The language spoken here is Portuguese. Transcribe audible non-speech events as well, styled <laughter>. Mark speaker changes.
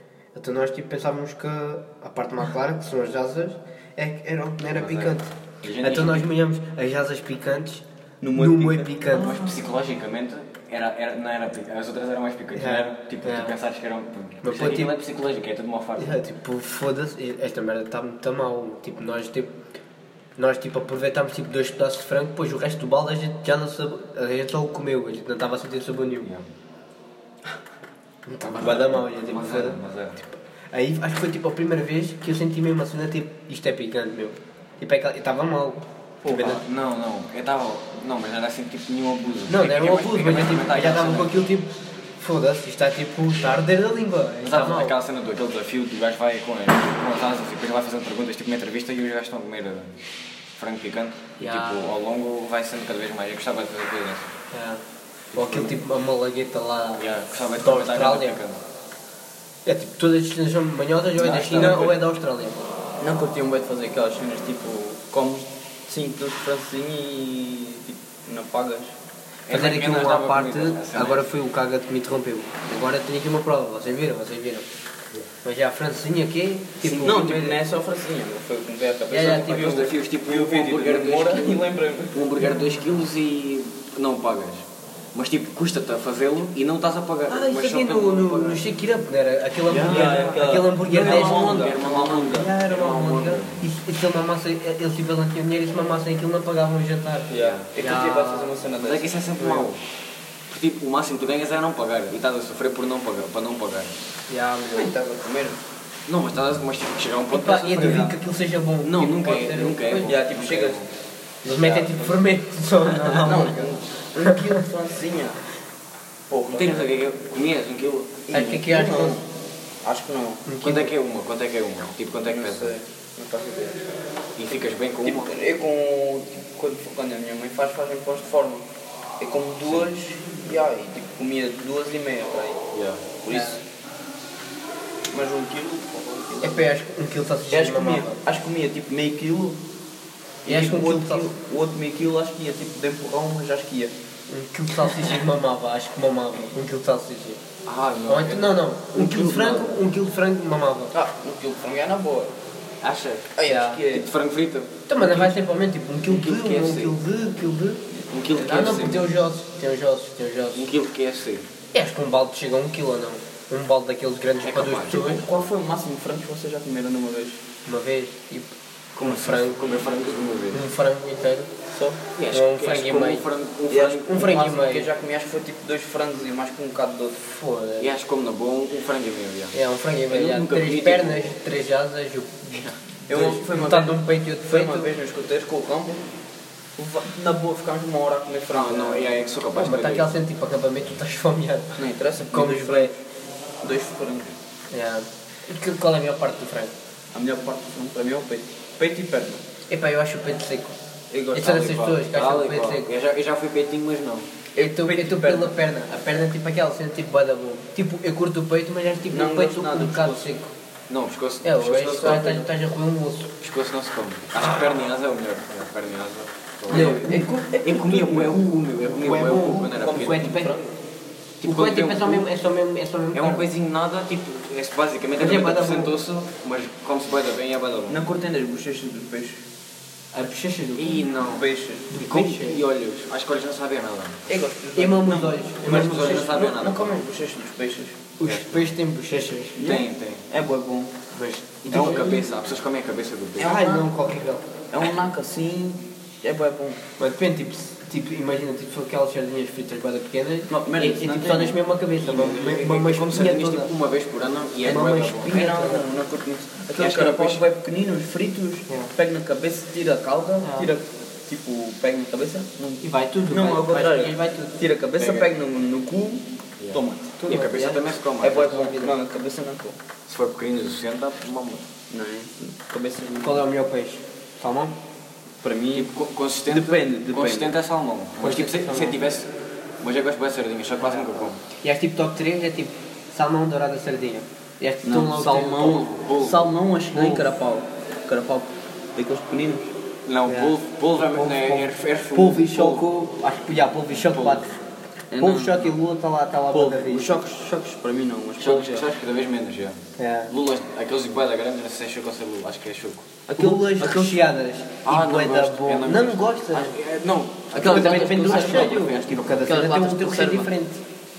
Speaker 1: Então nós tipo pensávamos que a parte mais clara, que são as asas, é que era, não era
Speaker 2: Mas é.
Speaker 1: picante.
Speaker 2: E a gente-
Speaker 1: Então nós molhamos as asas picantes
Speaker 3: No
Speaker 1: no
Speaker 3: molho
Speaker 1: molho,
Speaker 2: Portanto,
Speaker 1: picante.
Speaker 2: mas psicologicamente era, era, não era picante, as outras eram mais picantes, não era? Tipo,
Speaker 1: Yeah.
Speaker 2: tu pensares que eram. Mas
Speaker 1: pô,
Speaker 2: aquilo
Speaker 1: tipo-
Speaker 2: é psicológico, é tudo uma farsa.
Speaker 1: É, tipo, foda-se, esta merda está muito mal. Tipo, nós tipo, nós tipo aproveitámos tipo dois pedaços de frango, depois o resto do balde a gente já não sabe, a gente só o comeu, a gente não estava a sentir sabor nenhum.
Speaker 2: Yeah.
Speaker 1: Não estava nada mal, a gente tipo,
Speaker 2: Mas era,
Speaker 1: foda-se.
Speaker 2: mas é. era.
Speaker 1: Aí acho que foi tipo a primeira vez que eu senti mesmo a cena tipo, isto é picante meu. Tipo, é que eu estava mal. é
Speaker 2: Tipo, era- não, não, eu estava. Não, mas não era assim tipo nenhum abuso.
Speaker 1: Não, não era um
Speaker 2: Ninguém-
Speaker 1: abuso,
Speaker 2: ninguém
Speaker 1: mas eu, tipo,
Speaker 2: experimentava
Speaker 1: eu já
Speaker 2: aquela
Speaker 1: estava com
Speaker 2: cena.
Speaker 1: aquilo tipo, foda-se, isto está tipo, está a arder a língua.
Speaker 2: Mas
Speaker 1: Está
Speaker 2: sabes,
Speaker 1: mal.
Speaker 2: aquela cena do aquele desafio, do gajo vai com as, com as asas e depois vai fazendo perguntas, tipo uma entrevista, e os gajos estão a comer eh, frango picante.
Speaker 1: Yeah.
Speaker 2: E tipo, ao longo vai sendo cada vez mais. Eu gostava de fazer coisas dessas.
Speaker 1: É. Ou aquele tipo, a malagueta lá
Speaker 2: Yeah, gostava de
Speaker 1: da
Speaker 2: experimentar cada
Speaker 1: Austrália.
Speaker 2: picante.
Speaker 1: É tipo, todas as cenas são manhosas, ou é
Speaker 3: Ah,
Speaker 1: da
Speaker 3: está
Speaker 1: China
Speaker 3: bem,
Speaker 1: ou
Speaker 3: pois.
Speaker 1: é da Austrália.
Speaker 3: Não curtiam bem de fazer aquelas cenas tipo comes 5 quilos de francesinha e tipo não pagas.
Speaker 1: Fazer
Speaker 2: Ainda
Speaker 1: aqui
Speaker 2: bem que nós
Speaker 1: uma à
Speaker 2: dava
Speaker 1: parte,
Speaker 2: comida, essa
Speaker 1: agora
Speaker 2: merda.
Speaker 1: foi o caga que me interrompeu. Agora tenho aqui uma prova, vocês viram, vocês viram. Mas já a francesinha aqui, tipo,
Speaker 3: não, tipo, não é só francesinha, meu, foi o que me veio à cabeça.
Speaker 1: É, é,
Speaker 3: Eu
Speaker 1: tipo,
Speaker 3: vi
Speaker 2: Aqueles desafios, tipo,
Speaker 3: vi o
Speaker 2: um
Speaker 3: vídeo
Speaker 2: hambúrguer
Speaker 3: do Moura <laughs>
Speaker 2: dois
Speaker 3: e lembrei-me.
Speaker 2: um hambúrguer 2kg e não pagas. Mas tipo, custa-te a fazê-lo e não estás a pagar.
Speaker 1: Ah,
Speaker 2: mas
Speaker 1: isso
Speaker 2: só
Speaker 1: aqui
Speaker 2: pelo
Speaker 1: no,
Speaker 2: não
Speaker 1: no,
Speaker 2: pagar.
Speaker 1: no Shake It Up, não era? Aquele
Speaker 3: Yeah,
Speaker 1: hambúrguer,
Speaker 3: yeah, aquela-
Speaker 1: aquele hambúrguer
Speaker 2: Não,
Speaker 1: 10
Speaker 2: era é uma longa,
Speaker 1: longa.
Speaker 2: era uma longa.
Speaker 1: Yeah, era uma longa.
Speaker 2: longa.
Speaker 1: E se- e se ele mamassem, ele se ele tipo, não tinha dinheiro e se mamassem aquilo não pagavam o jantar.
Speaker 3: Yeah. É que eu
Speaker 1: Yeah.
Speaker 3: tive a fazer uma cena
Speaker 2: Mas é que
Speaker 3: dessa.
Speaker 2: isso é sempre mau. Porque tipo, o máximo que tu ganhas é não pagar. E estás a sofrer por não pagar, para não pagar.
Speaker 1: Yeah, meu.
Speaker 3: Estava a comer.
Speaker 2: Não, mas estás a mas, tipo, chegar a um ponto
Speaker 1: Opa,
Speaker 2: que
Speaker 1: e eu
Speaker 2: estás a
Speaker 1: duvido
Speaker 2: sofrer.
Speaker 1: que aquilo seja bom.
Speaker 2: Não,
Speaker 1: Tipo,
Speaker 2: nunca
Speaker 1: pode
Speaker 2: é,
Speaker 1: ser
Speaker 2: nunca é.
Speaker 1: bom.
Speaker 2: bom.
Speaker 3: Yeah, tipo,
Speaker 2: Nunca é
Speaker 3: chegas-
Speaker 2: bom.
Speaker 1: Eles metem tipo fermento só na na
Speaker 3: Não,
Speaker 1: longa.
Speaker 3: um quilo de francesinha. Porra.
Speaker 2: Não tens noção o que é que eu- comias um quilo?
Speaker 1: Acho que aqui acho que-
Speaker 3: Não, Acho que não.
Speaker 2: Quanto é que é uma? Quanto é que é uma? Tipo, quanto é que
Speaker 3: Não
Speaker 2: pesa?
Speaker 3: sei. Não faço ideia.
Speaker 1: Tipo,
Speaker 2: E ficas bem com uma?
Speaker 3: Tipo, eu com. Tipo, quando, quando a minha mãe faz, faz em pós de forma. Eu como duas e ai, tipo, comia duas e meia por aí.
Speaker 2: Yeah.
Speaker 3: Por isso. Mas um quilo. um quilo.
Speaker 1: É pá, acho que um quilo só
Speaker 3: Eu
Speaker 1: se
Speaker 3: acho que
Speaker 1: chama
Speaker 3: comia, acho que comia tipo meio quilo.
Speaker 1: E acho
Speaker 3: tipo,
Speaker 1: que um
Speaker 3: o outro
Speaker 1: quilo de
Speaker 3: quilo- o outro meio quilo acho que ia tipo de empurrão, mas acho que ia.
Speaker 1: Um quilo de salsichas mamava, acho que mamava. Um quilo de salsichas.
Speaker 2: Ah, não.
Speaker 1: Ou então, não, não. Um quilo de frango, um quilo de frango mamava.
Speaker 3: Ah, um quilo de frango é na boa.
Speaker 2: Acha?
Speaker 3: Ai,
Speaker 1: Yeah.
Speaker 3: acho que é.
Speaker 2: Tipo de frango frito?
Speaker 1: Então, mas não vai sempre ao mesmo, tipo, um quilo de,
Speaker 2: quilo
Speaker 1: um
Speaker 2: de KFC.
Speaker 1: quilo de, um quilo de...
Speaker 2: Um quilo de
Speaker 1: Ah, não,
Speaker 2: KFC.
Speaker 1: porque tem os ossos, tem os ossos, tem os ossos.
Speaker 2: Um quilo de KFC.
Speaker 1: E acho que um balde chega a um quilo ou não? Um balde daqueles grandes
Speaker 2: É
Speaker 1: para duas
Speaker 2: capaz.
Speaker 1: pessoas.
Speaker 3: Qual foi o máximo de frangos que vocês já comeram numa vez?
Speaker 1: Uma vez, tipo,
Speaker 2: Como assim?
Speaker 1: um frango,
Speaker 2: Comer frango de uma vez.
Speaker 1: um frango inteiro.
Speaker 3: Só?
Speaker 2: E acho
Speaker 1: Não, um
Speaker 2: que- acho
Speaker 1: frango
Speaker 2: que
Speaker 1: e
Speaker 2: como
Speaker 1: meio.
Speaker 2: Um frango, um
Speaker 3: E acho
Speaker 2: frango.
Speaker 3: que
Speaker 1: Um
Speaker 3: o
Speaker 1: frango e
Speaker 3: máximo
Speaker 1: meio.
Speaker 3: que eu já comi acho que foi tipo dois frangos e mais com um bocado de outro.
Speaker 1: Foda-se.
Speaker 2: E acho que como na boa um frango e meio. yeah.
Speaker 1: É, um frango e
Speaker 2: Eu
Speaker 1: meio. já.
Speaker 2: nunca comi,
Speaker 1: Três
Speaker 2: tipo-
Speaker 1: pernas, três asas, o-
Speaker 3: Eu-
Speaker 1: dois-
Speaker 3: foi uma
Speaker 1: metade de
Speaker 3: vez-
Speaker 1: um peito e outro
Speaker 3: Foi uma
Speaker 1: peito.
Speaker 3: vez nos escuteiros com o Rambo leva- na boa ficámos uma hora a comer frango.
Speaker 1: Ah,
Speaker 2: Não, não, e aí é que sou capaz de
Speaker 1: Mas está
Speaker 2: fazer.
Speaker 1: aquele sentido tipo acampamento, tu estás fomeado. Tipo, é,
Speaker 3: Não interessa, porque
Speaker 1: Comes
Speaker 3: dois frangos. Dois frangos.
Speaker 1: Yeah. E que- qual é a melhor parte do frango?
Speaker 3: A melhor parte do frango para mim é o peito. Peito e perna.
Speaker 1: Epá, eu acho o peito seco.
Speaker 3: Eu
Speaker 1: Isso
Speaker 3: gosto.
Speaker 1: era
Speaker 2: Tal e
Speaker 1: essas
Speaker 2: qual,
Speaker 1: pessoas que acham
Speaker 2: tal
Speaker 1: que
Speaker 2: e
Speaker 1: o peito
Speaker 2: qual.
Speaker 1: seco.
Speaker 2: Eu já, eu já fui peitinho, mas não.
Speaker 1: Eu estou
Speaker 3: Peito e
Speaker 1: pela perna. A perna é tipo aquela cena tipo bué da boa. Tipo, eu curto o peito, mas é tipo
Speaker 3: Não
Speaker 1: o peito
Speaker 3: gosto nada do
Speaker 1: um bocado
Speaker 3: pescoço.
Speaker 1: seco.
Speaker 2: Não, pescoço,
Speaker 1: É,
Speaker 2: pescoço
Speaker 1: hoje
Speaker 2: não se
Speaker 1: estás
Speaker 2: come.
Speaker 1: estás a roer um osso.
Speaker 2: Pescoço não se come. Acho que perna e asa é o melhor. É, Perna e asa.
Speaker 1: Não, é
Speaker 2: Eu comia bué o meu, eu comia bué o cu quando era
Speaker 1: Como
Speaker 2: pequeno.
Speaker 1: coé de é pé.
Speaker 2: Tipo,
Speaker 1: Tipo, coé de
Speaker 2: quando
Speaker 1: pé é
Speaker 2: eu-
Speaker 1: só mesmo, é só mesmo, é só mesmo.
Speaker 2: É uma
Speaker 1: carne.
Speaker 2: coisinha nada, tipo, é
Speaker 1: Mas
Speaker 2: basicamente a
Speaker 1: é
Speaker 2: comida
Speaker 1: bué da bom.
Speaker 2: apresentou-se, mas come-se bué da bem e é bué da bom.
Speaker 3: Não curtem as bochechas dos peixes.
Speaker 1: A bochecha do
Speaker 2: E não.
Speaker 3: Peixes.
Speaker 2: E, com- e olhos. Acho que olhos não sabem nada.
Speaker 3: Eu gosto dos
Speaker 1: É E
Speaker 3: dois.
Speaker 1: mamo os olhos.
Speaker 2: mas
Speaker 1: Mas
Speaker 2: os olhos não sabem nada.
Speaker 3: Não comem as bochechas dos peixes.
Speaker 1: os peixes têm bochechas.
Speaker 2: Tem, tem.
Speaker 3: É bué bom.
Speaker 2: Mas é uma cabeça. Há pessoas que comem a cabeça do peixe.
Speaker 1: Ai, não, horrível.
Speaker 3: É um naco assim. É bué bom.
Speaker 1: Mas depende, tipo, se- tipo imagina, tipo, são aquelas sardinhas fritas bada pequenas
Speaker 3: Não, mas
Speaker 1: e,
Speaker 3: isso
Speaker 1: e
Speaker 3: não
Speaker 1: tipo,
Speaker 3: tem.
Speaker 1: só nasce mesmo a cabeça. Uma, uma, uma
Speaker 2: como
Speaker 1: espinha
Speaker 2: sardinhas,
Speaker 1: toda.
Speaker 2: tipo, uma vez por ano e é
Speaker 1: Uma
Speaker 2: bué da bom.
Speaker 1: espinha.
Speaker 3: Não, não, não curto muito. Aqueles
Speaker 2: Acho que era
Speaker 3: carapaus
Speaker 2: peixe.
Speaker 3: bem pequeninos, fritos,
Speaker 1: É.
Speaker 3: pega na cabeça, tira a calda,
Speaker 1: É.
Speaker 3: tira, tipo, pega na cabeça, não-
Speaker 1: E vai tudo,
Speaker 3: Não,
Speaker 1: vai,
Speaker 3: ao
Speaker 1: vai
Speaker 3: contrário.
Speaker 1: espinhas, vai tudo.
Speaker 3: tira a cabeça,
Speaker 2: Pega.
Speaker 3: pega, no, no cu,
Speaker 2: Yeah.
Speaker 3: toma-te.
Speaker 2: E a cabeça
Speaker 1: é.
Speaker 2: também se come.
Speaker 3: É
Speaker 2: às
Speaker 3: bom, é
Speaker 2: vezes.
Speaker 3: bom. Não, a cabeça não come.
Speaker 2: Se for pequenino o suficiente, dá para uma
Speaker 3: Não é? Cabeça não
Speaker 1: Qual é o melhor peixe? Salmão?
Speaker 3: Para mim,
Speaker 2: Tipo, co- consistente.
Speaker 3: Depende, depende.
Speaker 2: Consistente é salmão. Mas tipo, se,
Speaker 1: Consistente é
Speaker 2: se eu tivesse. Mas eu gosto bem de sardinhas, só quase nunca como.
Speaker 1: E acho tipo top 3 é tipo salmão, dourada, sardinha. E tipo, acho que estão lá
Speaker 3: não,
Speaker 1: o
Speaker 3: salmão,
Speaker 1: teu-
Speaker 2: polvo.
Speaker 3: salmão acho que nem
Speaker 1: Polvo.
Speaker 3: carapau. Carapau, daqueles pequeninos.
Speaker 2: Não,
Speaker 1: É.
Speaker 2: polvo, polvo é não, é- é- é- é fumo.
Speaker 1: Polvo e choco, acho que já, polvo e choco bate.
Speaker 3: É,
Speaker 1: Polvo,
Speaker 3: não.
Speaker 1: choco e lula está lá, está lá
Speaker 3: Polvo.
Speaker 1: para ver.
Speaker 3: Os choques, choques para mim não, mas
Speaker 2: Choco,
Speaker 3: polvo
Speaker 2: choco,
Speaker 3: já.
Speaker 2: choco, cada vez menos, já.
Speaker 1: É.
Speaker 2: Lulas, aqueles de boeda grande, não sei se é choco ou se é lula, acho que é choco. Ah,
Speaker 1: Lulas
Speaker 3: é
Speaker 1: recheadas
Speaker 3: Ah,
Speaker 1: e bué da
Speaker 2: gosto,
Speaker 1: bom.
Speaker 2: eu
Speaker 1: Não, não
Speaker 2: gosto.
Speaker 1: gostas?
Speaker 2: Acho- é, Não,
Speaker 1: Aquela também
Speaker 2: das
Speaker 1: depende do
Speaker 2: coisas que eu
Speaker 1: recheio.
Speaker 2: prefiro,
Speaker 1: Tipo,
Speaker 2: tipo,
Speaker 1: cada
Speaker 3: aquelas
Speaker 1: cena tem um
Speaker 3: latas de
Speaker 1: teu recheio
Speaker 3: conserva.
Speaker 1: diferente.